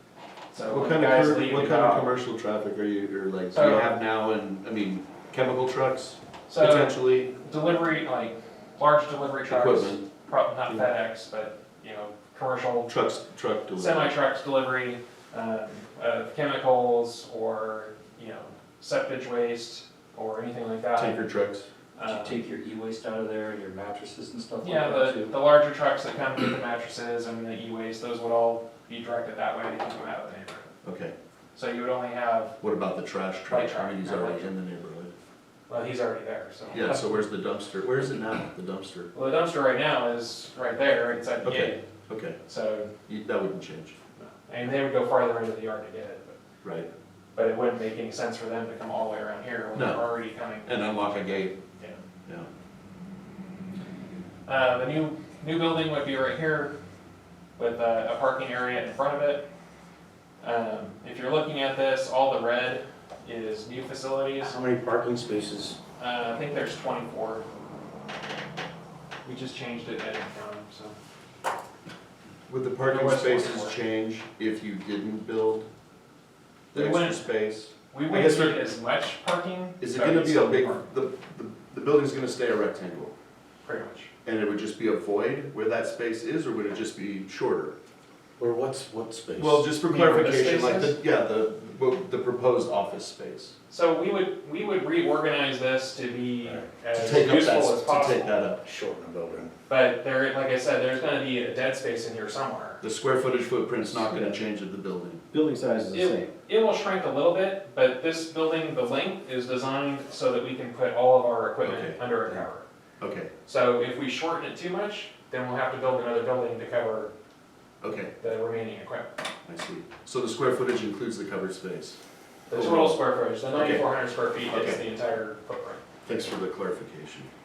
So What when kind guys of, leave Uh, what the kind of job, commercial traffic are you, or like, do So- you have now and, I mean, chemical trucks so potentially? delivery, like, large delivery trucks, Equipment, prob- not Yeah. FedEx, but, you know, commercial trucks, truck semi delivery. trucks delivery um, of chemicals or, you know, septic waste or anything like that. Tanker trucks. Did Um, you take your e-waste out of there, and your mattresses and stuff like Yeah, that the, too? the larger trucks that come with the mattresses and the e-waste, those would all be directed that way to keep them out of the neighborhood. Okay, So you would only have, what about the trash Light truck? truck, I mean, he's not already light. in the neighborhood. well, he's already there, so. Yeah, so where's the dumpster? Where is it now, the dumpster? Well, the dumpster right now is right there, it's at the Okay. gate, Okay, so, you- that wouldn't change, and they would go farther into the yard to get it, but, right? but it wouldn't make any sense for them to come all the way around here when they're No. already coming And unlock a gate, down. yeah. Uh, the new, new building would be right here with a, a parking area in front of it. Um, if you're looking at this, all the red is new facilities. How many parking spaces? Uh, I think there's twenty-four. We just changed it at county, so. Would the There parking was one more. spaces change if you didn't build They the extra wouldn't. space? We I guess wouldn't need as much parking. Is it but gonna it's be a still big, park, the, the, the building's gonna stay a rectangle? Pretty much. And it would just be a void where that space is, or would it just be shorter? Or what's, what space? Well, just for You mean where the clarification, like space the, yeah, the, what- the proposed office space. So we would, we would reorganize this to be Right. To as take up useful that, as to take possible. that up. Shorten the building. But there, like I said, there's gonna be a dead space in here somewhere. The square footage footprint's not gonna change of the building. Building size is It, it will shrink a little bit, but this building, the length is designed so that we can put all of our equipment Okay. under a cover. Okay, So if we shorten it too much, then we'll have to build another building to cover okay, the remaining equipment. I see. So the square footage includes the covered space. The total square footage, the Okay. ninety-four hundred square feet is Okay. the entire footprint. Thanks for the clarification.